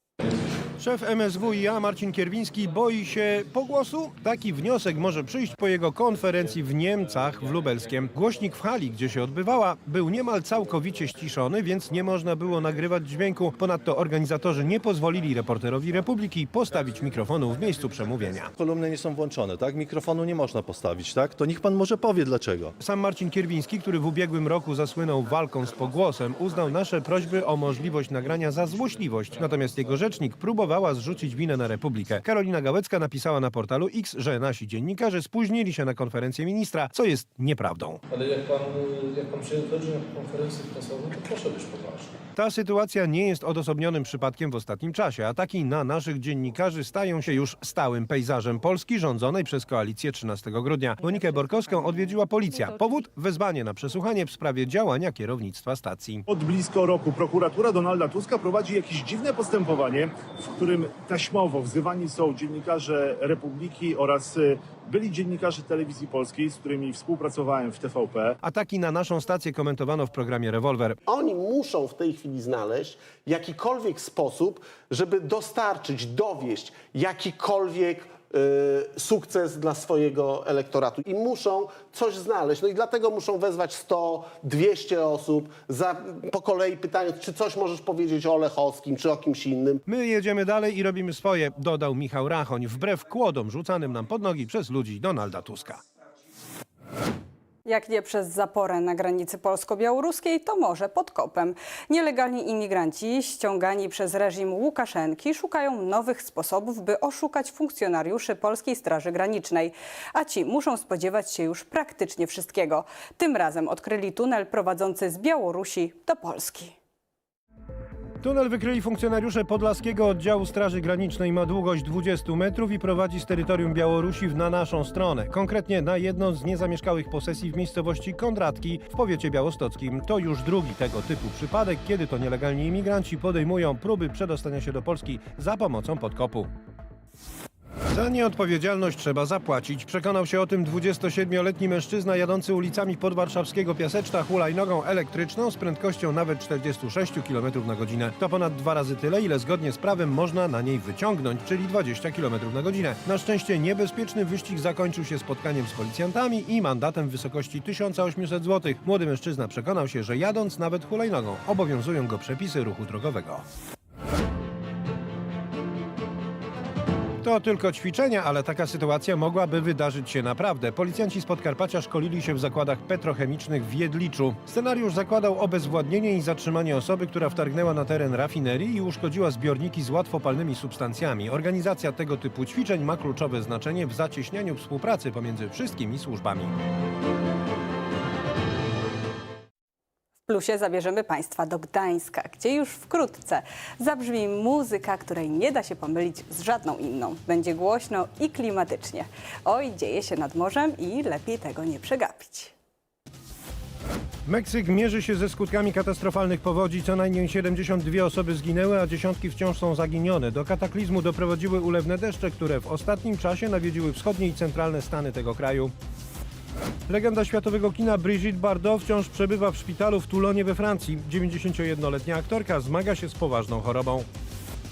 Szef MSWiA Marcin Kierwiński boi się pogłosu. Taki wniosek może przyjść po jego konferencji w Niemcach w Lubelskiem. Głośnik w hali, gdzie się odbywała, był niemal całkowicie ściszony, więc nie można było nagrywać dźwięku. Ponadto organizatorzy nie pozwolili reporterowi Republiki postawić mikrofonu w miejscu przemówienia. Kolumny nie są włączone, tak? Mikrofonu nie można postawić, tak? To niech pan może powie dlaczego. Sam Marcin Kierwiński, który w ubiegłym roku zasłynął walką z pogłosem, uznał nasze prośby o możliwość nagrania za złośliwość. Natomiast jego rzecznik próbowała zrzucić winę na Republikę. Karolina Gałecka napisała na portalu X, że nasi dziennikarze spóźnili się na konferencję ministra, co jest nieprawdą. Ale jak pan, jak pan przyjął udział na konferencji prasowej, to proszę być poważny. Ta sytuacja nie jest odosobnionym przypadkiem w ostatnim czasie. Ataki na naszych dziennikarzy stają się już stałym pejzażem Polski rządzonej przez koalicję 13 grudnia. Monikę Borkowską odwiedziła policja. Powód? Wezwanie na przesłuchanie w sprawie działania kierownictwa stacji. Od blisko roku prokuratura Donalda Tuska prowadzi jakieś dziwne postępowanie, w którym taśmowo wzywani są dziennikarze Republiki oraz y, byli dziennikarze telewizji polskiej, z którymi współpracowałem w TVP. Ataki na naszą stację komentowano w programie Rewolwer. Oni muszą w tej chwili znaleźć jakikolwiek sposób, żeby dostarczyć, dowieść jakikolwiek sukces dla swojego elektoratu. I muszą coś znaleźć. No i dlatego muszą wezwać 100, 200 osób, za, po kolei pytając, czy coś możesz powiedzieć o Lechowskim, czy o kimś innym. My jedziemy dalej i robimy swoje, dodał Michał Rachoń, wbrew kłodom rzucanym nam pod nogi przez ludzi Donalda Tuska. Jak nie przez zaporę na granicy polsko-białoruskiej, to może pod kopem. Nielegalni imigranci ściągani przez reżim Łukaszenki szukają nowych sposobów, by oszukać funkcjonariuszy Polskiej Straży Granicznej. A ci muszą spodziewać się już praktycznie wszystkiego. Tym razem odkryli tunel prowadzący z Białorusi do Polski. Tunel wykryli funkcjonariusze Podlaskiego Oddziału Straży Granicznej. Ma długość 20 metrów i prowadzi z terytorium Białorusi na naszą stronę. Konkretnie na jedną z niezamieszkałych posesji w miejscowości Kondratki w powiecie białostockim. To już drugi tego typu przypadek, kiedy to nielegalni imigranci podejmują próby przedostania się do Polski za pomocą podkopu. Za nieodpowiedzialność trzeba zapłacić. Przekonał się o tym 27-letni mężczyzna jadący ulicami podwarszawskiego Piaseczna hulajnogą elektryczną z prędkością nawet 46 km na godzinę. To ponad dwa razy tyle, ile zgodnie z prawem można na niej wyciągnąć, czyli 20 km na godzinę. Na szczęście niebezpieczny wyścig zakończył się spotkaniem z policjantami i mandatem w wysokości 1800 zł. Młody mężczyzna przekonał się, że jadąc nawet hulajnogą obowiązują go przepisy ruchu drogowego. To tylko ćwiczenia, ale taka sytuacja mogłaby wydarzyć się naprawdę. Policjanci z Podkarpacia szkolili się w zakładach petrochemicznych w Jedliczu. Scenariusz zakładał obezwładnienie i zatrzymanie osoby, która wtargnęła na teren rafinerii i uszkodziła zbiorniki z łatwopalnymi substancjami. Organizacja tego typu ćwiczeń ma kluczowe znaczenie w zacieśnianiu współpracy pomiędzy wszystkimi służbami. Plusie zabierzemy Państwa do Gdańska, gdzie już wkrótce zabrzmi muzyka, której nie da się pomylić z żadną inną. Będzie głośno i klimatycznie. Oj, dzieje się nad morzem i lepiej tego nie przegapić. Meksyk mierzy się ze skutkami katastrofalnych powodzi. Co najmniej 72 osoby zginęły, a dziesiątki wciąż są zaginione. Do kataklizmu doprowadziły ulewne deszcze, które w ostatnim czasie nawiedziły wschodnie i centralne stany tego kraju. Legenda światowego kina Brigitte Bardot wciąż przebywa w szpitalu w Toulonie we Francji. 91-letnia aktorka zmaga się z poważną chorobą.